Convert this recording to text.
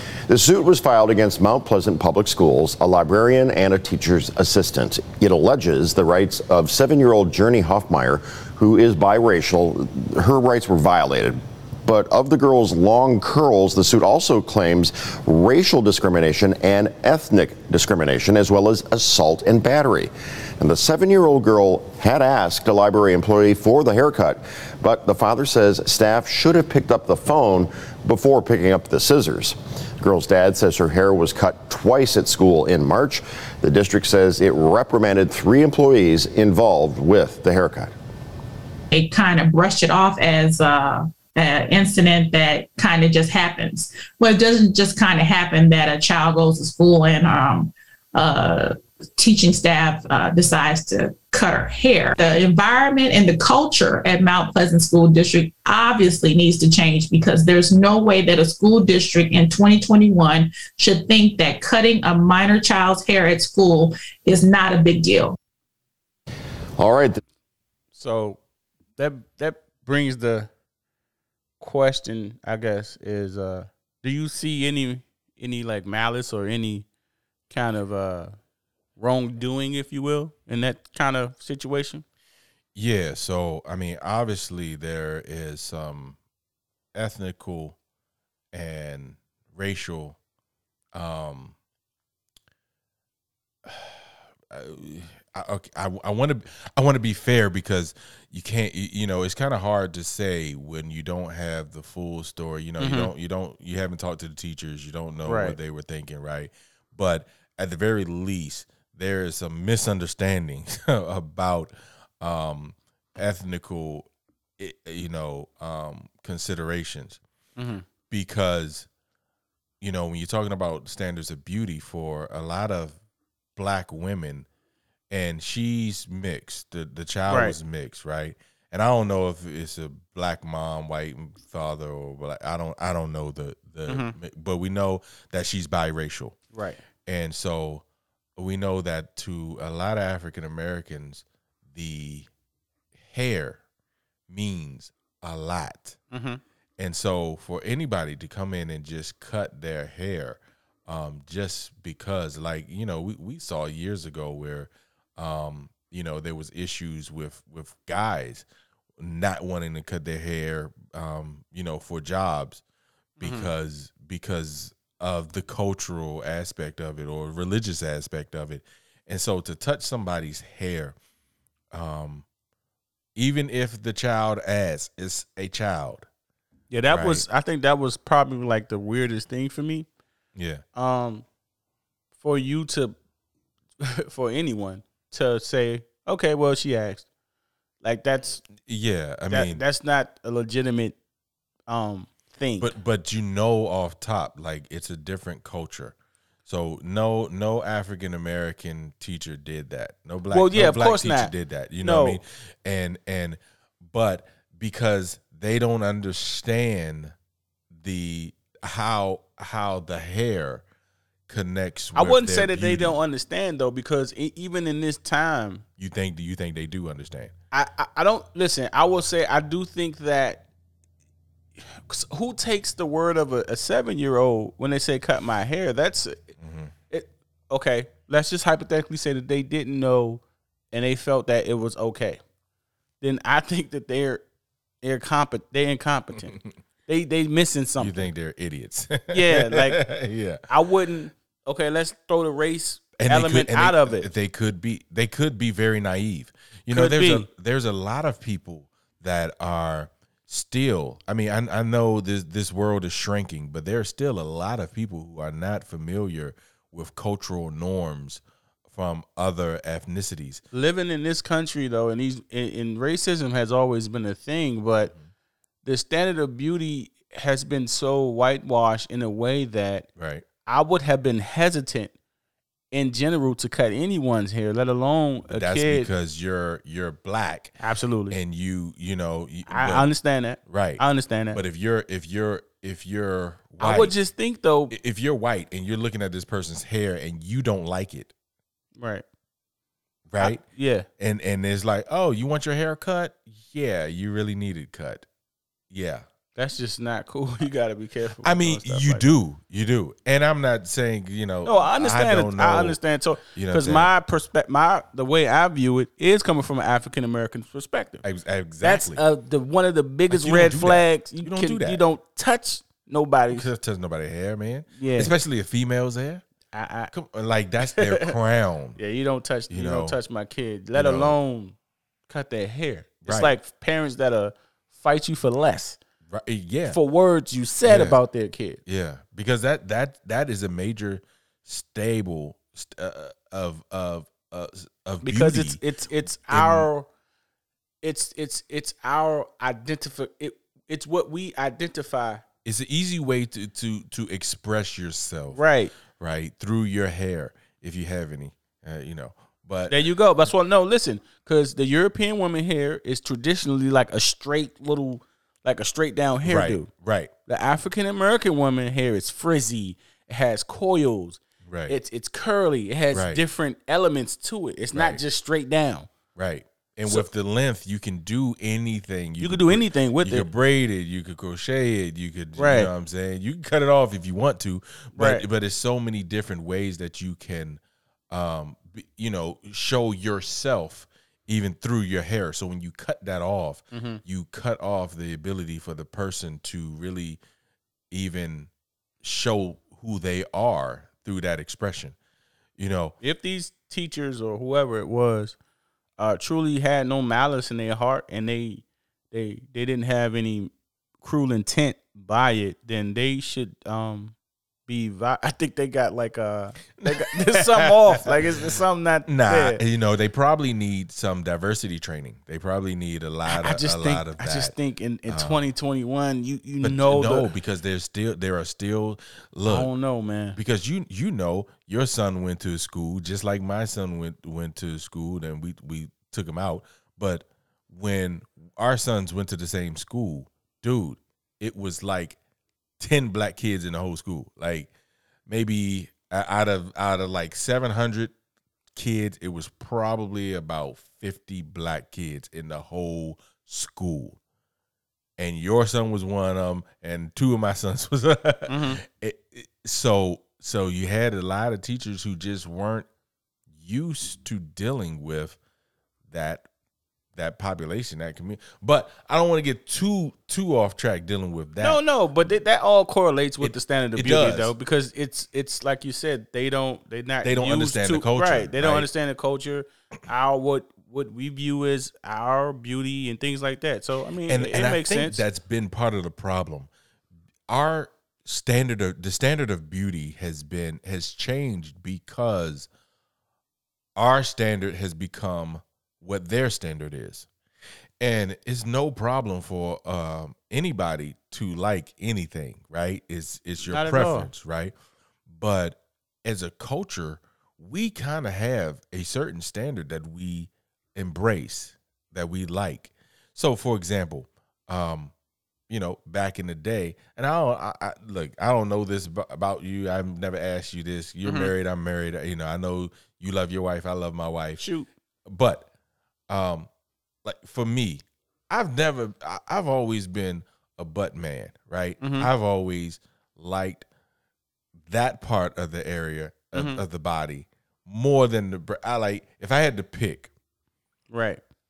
The suit was filed against Mount Pleasant Public Schools, a librarian, and a teacher's assistant. It alleges the rights of seven year old Journey Hoffmeyer, who is biracial, her rights were violated. But of the girl's long curls, the suit also claims racial discrimination and ethnic discrimination, as well as assault and battery. And the seven year old girl had asked a library employee for the haircut, but the father says staff should have picked up the phone before picking up the scissors. The girl's dad says her hair was cut twice at school in March. The district says it reprimanded three employees involved with the haircut. they kind of brushed it off as uh, an incident that kind of just happens. Well, it doesn't just kind of happen that a child goes to school and um, uh, teaching staff uh, decides to cut her hair. The environment and the culture at Mount Pleasant School District obviously needs to change because there's no way that a school district in 2021 should think that cutting a minor child's hair at school is not a big deal. All right, So that that brings the question, I guess, is uh, do you see any any like malice or any kind of uh, wrongdoing, if you will, in that kind of situation? Yeah, so I mean, obviously there is some ethnical and racial um I I, okay, I want to I want to be fair because you can't you, you know, it's kind of hard to say when you don't have the full story, you know, Mhm. you don't you don't you haven't talked to the teachers, you don't know Right. what they were thinking, right? But at the very least, there is some misunderstanding about um ethnical i- you know um considerations Mhm. because you know when you're talking about standards of beauty for a lot of black women and she's mixed the the child Right. was mixed right and i don't know if it's a black mom white father or black, i don't i don't know the the but we know that she's biracial Right. And so we know that to a lot of African Americans, the hair means a lot. And so for anybody to come in and just cut their hair, um, just because, like, you know, we, we saw years ago where, um, you know, there was issues with, with guys not wanting to cut their hair, um, you know, for jobs because because of the cultural aspect of it or religious aspect of it. And so to touch somebody's hair, um, even if the child asks, it's a child. Yeah, that Right. was I think that was probably like the weirdest thing for me. Yeah. Um for you to for anyone to say, Okay, well she asked. Like that's Yeah. I that, mean that's not a legitimate um thing. but but you know off top, like it's a different culture. So no no African American teacher did that. No black, Well, no yeah, of black course teacher not. did that. You know what No. I mean? And and but because they don't understand the how how the hair connects I with wouldn't their say that they beauty. don't understand though, because e- even in this time, you think do you think they do understand? I, I I don't listen. I will say I do think that 'cause who takes the word of a, a seven year old when they say cut my hair? That's Mm-hmm. it. Okay, let's just hypothetically say that they didn't know and they felt that it was okay. Then I think that they're they're compet they're incompetent. they they missing You something. think they're idiots. Yeah, like yeah. I wouldn't. Okay, let's throw the race and they could- element and out they, of it. They could be they could be very naive. You know, Could there's a be. there's a lot of people that are still. I mean, I, I know this this world is shrinking, but there are still a lot of people who are not familiar with cultural norms from other ethnicities. living in this country though and these and, and racism has always been a thing but the standard of beauty has been so whitewashed in a way that Right. i would have been hesitant in general to cut anyone's hair let alone a That's kid because you're you're black absolutely and you you know you, I, but- I understand that right. i understand that but if you're if you're if you're white, i would just think though if you're white and you're looking at this person's hair and you don't like it, right right? yeah and and it's like, oh, you want your hair cut? Yeah, you really need it cut. Yeah, that's just not cool you gotta be careful I with mean, doing stuff you like do, you do, and I'm not saying you know. No, I understand. don't it. I know. understand. So, You know because what my perspective, my the way I view it is coming from an African American perspective. Ex- exactly. That's uh, the one of the biggest you don't red do that. flags. You, You don't can, do that. You don't touch nobody. Because it touches nobody's hair, man. Yeah. especially a female's hair. I, I, Come, like that's their crown. yeah, you don't touch. You, You don't know, touch my kid. Let you know. alone cut their hair. It's Right. like parents that uh fight you for less Right? Eh, Yeah, for words you said Yeah. about their kid. yeah. Because that that that is a major stable st- uh, of of uh, of because beauty. it's it's it's our it's it's it's our identify it, it's what we identify it's an easy way to to to express yourself. right right through your hair if you have any uh, you know but there you go that's what no listen because the european woman hair is traditionally like a straight little like a straight down hairdo right right the african american woman hair is frizzy it has coils Right. it's it's curly it has Right. different elements to it it's not Right. just straight down right and So- with the length you can do anything you, could do bra- anything with you it could braid it you could crochet it you could Right. you know what i'm saying you can cut it off if you want to but Right. but it's so many different ways that you can um b- you know show yourself even through your hair so when you cut that off Mm-hmm. you cut off the ability for the person to really even show who they are through that expression you know if these teachers or whoever it was uh, truly had no malice in their heart and they they they didn't have any cruel intent by it, then they should um be. Vi- I think they got like uh they got, there's something off. Like it's, there's something not Nah, there. you know they probably need some diversity training. They probably need a lot. Of, I just a think lot of I that. Um, just think in, in 2021 you you but know no, the, because there's still there are still I look don't know man. because you you know your son went to school just like my son went went to school and we we took him out but when our sons went to the same school dude it was like 10 black kids in the whole school like maybe Uh, out of out of like 700 kids, it was probably about 50 black kids in the whole school. And your son was one of them, and two of my sons was. Mm-hmm. It- it- so so you had a lot of teachers who just weren't used to dealing with that that population, that community. But I don't want to get too too off track dealing with that. No, no, but th- that all correlates with It- the standard of it beauty, does. though, because it's it's like you said, they don't they not They don't used understand to- the culture, right? They don't right. understand the culture, our what what we view as our beauty and things like that. So I mean, and, it, and it I makes think sense. that's been part of the problem. Our standard of the standard of beauty has been has changed because our standard has become what their standard is, and it's no problem for um, anybody to like anything, right? It's it's your Not at all. preference, right? But as a culture, we kind of have a certain standard that we embrace, that we like. So, for example, um, you know, back in the day, and I don't, I, I look, I don't know this ab- about you. I've never asked you this. You're married. I'm married. You know, I know you love your wife. I love my wife. Shoot, But, um, like for me, I've never, I, I've always been a butt man, right? I've always liked that part of the area of, of the body more than the. br- I like if I had to pick right?